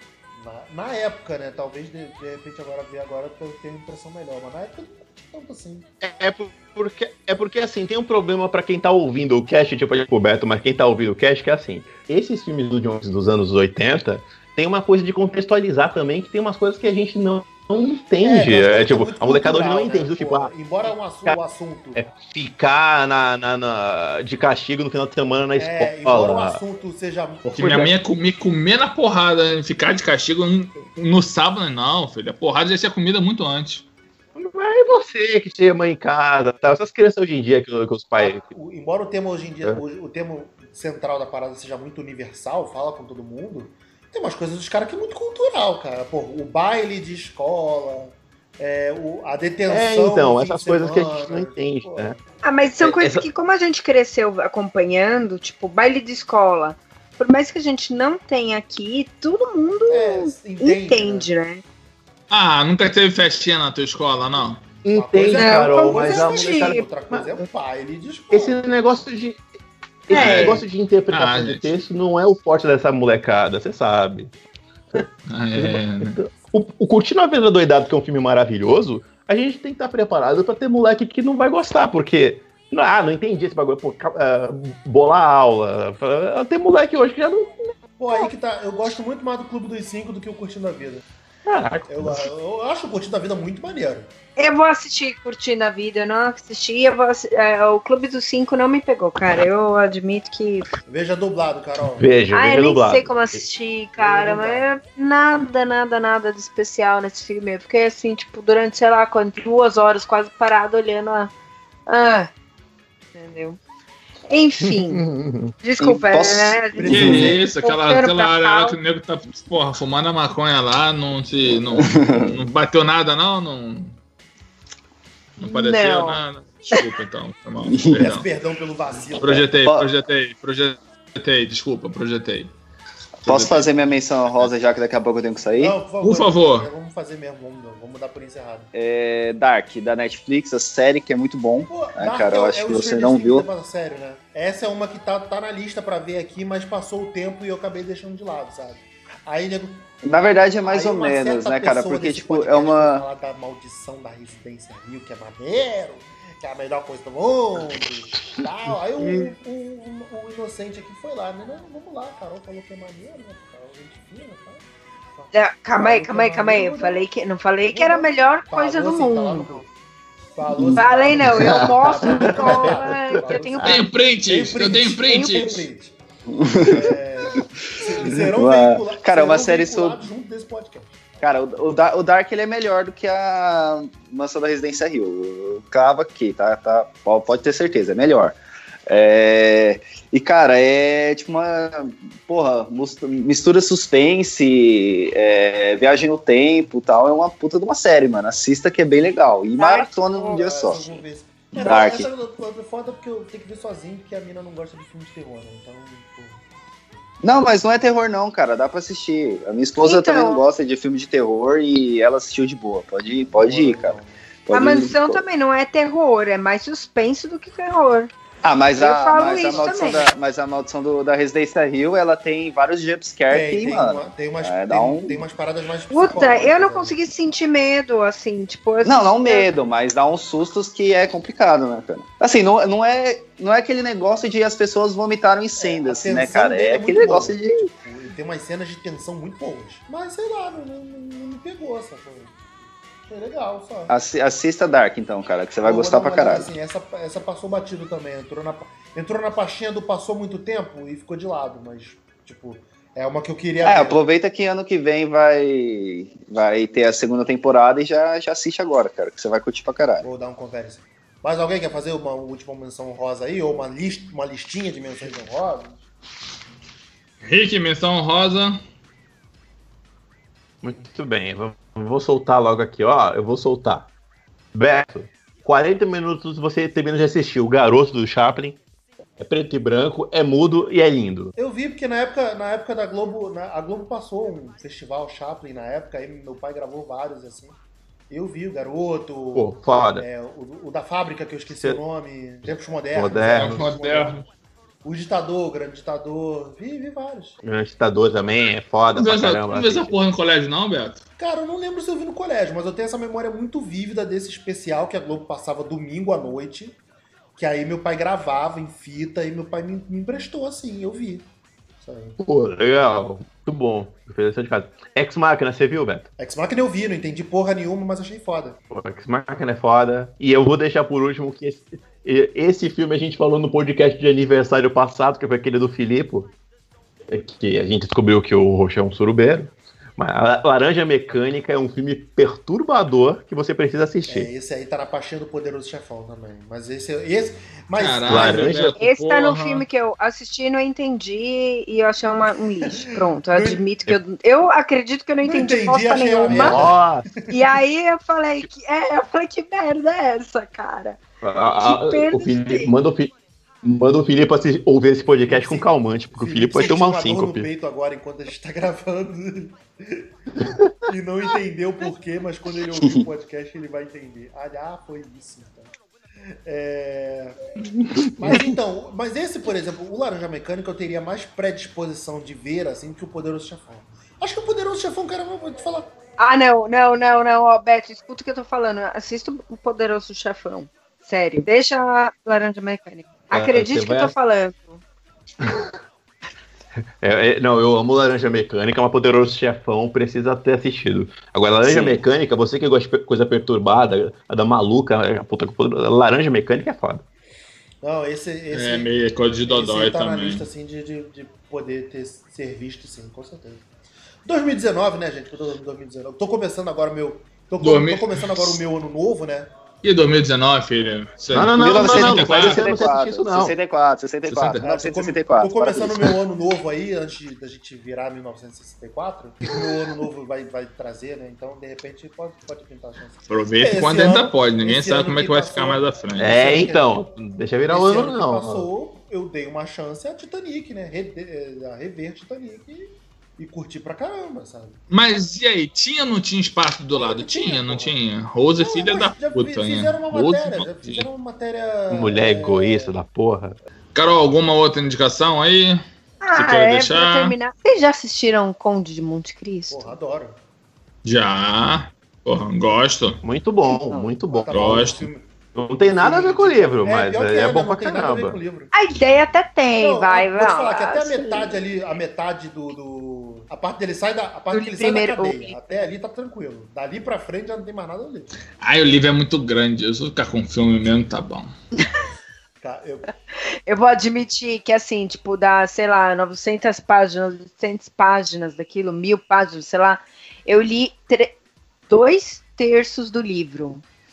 Na, na época, né? Talvez de, de repente agora ver agora eu tenho uma impressão melhor, mas na época não tanto assim. É por- porque, é porque assim, tem um problema pra quem tá ouvindo o cast, tipo, é coberto, mas quem tá ouvindo o cast, que é assim, esses filmes do Jones dos anos 80 tem uma coisa de contextualizar também, que tem umas coisas que a gente não, não entende. É, É, é tipo, a molecada hoje não entende, né, do tipo, ah, Embora um assu- Ca- o assunto. é, ficar na, na- na- de castigo no final de semana na É, embora o escola. assunto seja. Porque minha mãe me comer na porrada, né? ficar de castigo no, no sábado, não, filho. A porrada já tinha comida muito antes. Mas e você que tinha mãe em casa, tal, essas crianças hoje em dia que, que os pais. O- embora o tema hoje em dia, É. o, o tema central da parada seja muito universal, fala com todo mundo, tem umas coisas dos caras que é muito cultural, cara. Pô, o baile de escola, é, o- a detenção. É, então, essas coisas que a gente semana, não entende, pô. né? Ah, mas são É, coisas essa- que, como a gente cresceu acompanhando, tipo, baile de escola, por mais que a gente não tenha aqui, todo mundo É, entende, entende, né? né? Ah, nunca teve festinha na tua escola, não? Entende, é- Carol, mas você a molecada. Outra coisa é o baile de escola. Esse negócio de. Esse É. negócio de interpretação Ah, de texto não é o forte dessa molecada, você sabe. Ah, É, né? O, o Curtindo a Vida Doidado, que é um filme maravilhoso, a gente tem que estar preparado pra ter moleque que não vai gostar, porque. Ah, não entendi esse bagulho. Pô, ca- ah, bolar aula. Tem moleque hoje que já não. Pô, aí que tá. Eu gosto muito mais do Clube dos Cinco do que o Curtindo a Vida. Caraca. Eu, eu acho o Curtindo a Vida muito maneiro. Eu vou assistir Curtindo a Vida, eu não assisti, eu vou é, o Clube dos Cinco não me pegou, cara. Eu admito que. Veja dublado, Carol. Veja, Ah, veja eu nem dublado. sei como assistir, cara, mas é nada, nada, nada de especial nesse filme. Eu fiquei assim, tipo, durante, sei lá, duas horas quase parado olhando a. Ah. Entendeu? Enfim, desculpa, Posso- né? Que isso, aquela, aquela área lá que o nego tá, porra, fumando a maconha lá, não te. Não, não bateu nada, não? Não, não pareceu Não. nada? Desculpa, então. Foi mal. Peço Perdão. perdão pelo vacilo. Projetei, Ó. projetei, projetei, desculpa, projetei. Posso fazer minha menção rosa já que daqui a pouco eu tenho que sair? Não, por favor. Por favor. Vamos fazer mesmo, vamos, vamos dar por encerrado. É Dark, da Netflix, a série que é muito bom. Pô, Ah, Dark cara, eu é- acho é que você não viu. sério, né? Essa é uma que tá, tá na lista pra ver aqui, mas passou o tempo e eu acabei deixando de lado, sabe? Aí, nego, Na verdade é mais aí ou menos, né, cara? Porque, tipo, é uma. falar da maldição da Residência Rio, que é maneiro, que é a melhor coisa do mundo. Tal. Aí o, o, o- o inocente aqui foi lá, né? Não, vamos lá, Carol falou que é maneiro, né? Carol, gente fina, tal. Ah, Calma aí, calma aí, calma aí. Eu falei que, não falei que era a melhor coisa do Falou tá no mundo. Falou Falei não, eu Tá mostro tá tá que eu tenho Tenho prints, Tem eu tenho print, tem print. É, serão cara, é uma série veiculados junto desse podcast. Cara, o, o o Dark ele é melhor do que a Mansão da Residência Rio. Eu Crava aqui, tá? tá po- pode ter certeza, é melhor. É, e, cara, é tipo uma. Porra, mistura suspense, é, viagem no tempo e tal. É uma puta de uma série, mano. Assista que é bem legal. E maratona num dia só. essa eu. É, Dark. Essa é foda porque eu tenho que ver sozinho, porque a mina não gosta de filme de terror, né? Então, pô. Não, mas não é terror, não, cara. Dá pra assistir. A minha esposa Então. também não gosta de filme de terror e ela assistiu de boa. Pode ir, pode ir, cara. A Pode ir. mansão também não é terror, é mais suspense do que terror. Ah, mas a, mas a maldição, também. da, mas a maldição do- da Residência Rio, ela tem vários jumpscare Tem, que, tem, mano. uma- tem umas, é, tem, um- tem umas paradas mais Puta, eu não né? consegui sentir medo, assim, tipo. eu Não, não medo, mas dá uns sustos que é complicado, né, cara? Assim, não, não, é, não é aquele negócio de as pessoas vomitaram em cena, a assim, né, cara? É é aquele negócio boa. de. Tipo, tem umas cenas de tensão muito boas. Mas sei lá, não, não, não- não me pegou essa coisa. Achei legal, só. Assi- Assista Dark, então, cara, que você vai Eu gostar pra caralho. Assim, essa, essa passou batido também. Entrou na, entrou na pastinha do passou muito tempo e ficou de lado, mas, tipo, é uma que eu queria É, ver. aproveita que ano que vem vai, vai ter a segunda temporada e já, já assiste agora, cara, que você vai curtir pra caralho. Vou dar um confere. sim. Mais alguém quer fazer uma última menção rosa aí? Ou uma, list, uma listinha de menções honrosas? Rick, menção rosa. Muito bem, vou, vou soltar logo aqui, ó. Eu vou soltar. Beto, 40 minutos você termina de assistir O Garoto do Chaplin. É preto e branco, é mudo e é lindo. Eu vi porque na época, na época da Globo, na- a Globo passou um festival Chaplin na época, aí meu pai gravou vários assim. Eu vi o garoto, Pô, foda. é, o, o da fábrica que eu esqueci Cê- o nome, Tempos Modernos. Modernos. Moderno. O ditador, o grande ditador. Vi, vi vários. O Agitador também é foda Não pra essa, caramba. não vê essa porra no colégio, não, Beto? Cara, eu não lembro se eu vi no colégio, mas eu tenho essa memória muito vívida desse especial que a Globo passava domingo à noite. Que aí meu pai gravava em fita e meu pai me, me emprestou assim, eu vi. Isso aí. Pô, legal. Muito bom. Fez lição de casa. Ex Machina, você viu, Beto? Ex Machina eu vi, não entendi porra nenhuma, mas achei foda. Pô, Ex Machina é foda. E eu vou deixar por último que esse, esse filme a gente falou no podcast de aniversário passado, que foi aquele do Filipe. Que a gente descobriu que o Roxo é um surubeiro. Laranja Mecânica é um filme perturbador que você precisa É, assistir. esse aí tá na pastinha do Poderoso Chefão também. Mas esse. esse mas Caralho, Laranja- Beto, Esse tá no porra. filme que eu assisti, não entendi e eu achei uma- um lixo. Pronto, eu admito que eu. Eu acredito que eu não Não entendi, entendi, bosta achei uma nenhuma. E aí eu falei que. É, eu falei, que merda é essa, cara? A- a- o Felipe, manda o Felipe. Manda o Felipe assi- ouvir esse podcast com calmante, porque o Felipe vai ter uma síncope. peito agora enquanto a gente tá gravando. e não entendeu o porquê, mas quando ele ouvir o podcast ele vai entender. Ah, foi isso então. É... Mas então, mas esse, por exemplo, o Laranja Mecânica eu teria mais predisposição de ver assim que o Poderoso Chefão. Acho que o Poderoso Chefão, cara, eu vou te falar. Ah, não, não, não, não, ó, Beto, escuta o que eu tô falando. Assista o Poderoso Chefão. Sério, deixa a Laranja Mecânica. Ah, Acredite que eu tô falando. É, é, não, eu amo Laranja Mecânica, mas Poderoso Chefão precisa ter assistido. Agora, Laranja Sim. Mecânica, você que gosta de coisa perturbada, a da maluca, a puta que pariu, Laranja Mecânica é foda. Não, esse, esse, É meio coisa de Dodói tá na também. lista assim de, de, de poder ter, ser visto sim, com certeza. 2019, né, gente? Eu tô em 2019. Tô começando agora o meu. Tô, Dormi- tô começando agora o meu ano novo, né? E 2019, filho? Você- Não, não, não, não, não, não, não, não, pode ser, não assiste 1964, isso, não. 64, 64, Tô, 1964. tô começando o para com meu ano novo aí, antes da gente virar 1964. O meu ano novo vai, vai trazer, né? Então, de repente, pode, pode pintar a chance. Aproveita Esse enquanto ainda ano- pode. Ninguém sabe ano como é que que vai passou- ficar mais à frente. É, então, deixa virar o ano, ano que não. passou, eu dei uma chance a Titanic, né? Re- eh, a rever Titanic e, curti pra caramba, sabe? Mas e aí, tinha ou não tinha espaço do lado? Tinha, Tinha, não tinha? Rose, Não, filha da já puta? Fizeram uma Rose, matéria, já fizeram uma matéria. Mulher é, egoísta da porra. Carol, alguma outra indicação aí? Ah, quer é, deixar? pra terminar. Vocês já assistiram Conde de Monte Cristo? Porra, adoro. Já. Porra, gosto. Muito bom, muito bom. Tá bom, Gosto. Não tem nada a ver com o livro, mas pior que é, né? bom não pra tem nada a ver caramba. com o livro. A ideia até tem, Não, vai, eu vai. Vou te falar que até a metade ali, a metade do. do- a parte dele sai da. A parte Do que ele sai da primeiro- cadeia. Até ali tá tranquilo. Dali pra frente já não tem mais nada a ler. Ai, o livro é muito grande. Eu só ficar com filme mesmo, tá bom. Ca- Eu, Eu vou admitir que, assim, tipo, dá, sei lá, 900 páginas, 800 páginas daquilo, mil páginas, sei lá, eu li tre- dois terços do livro.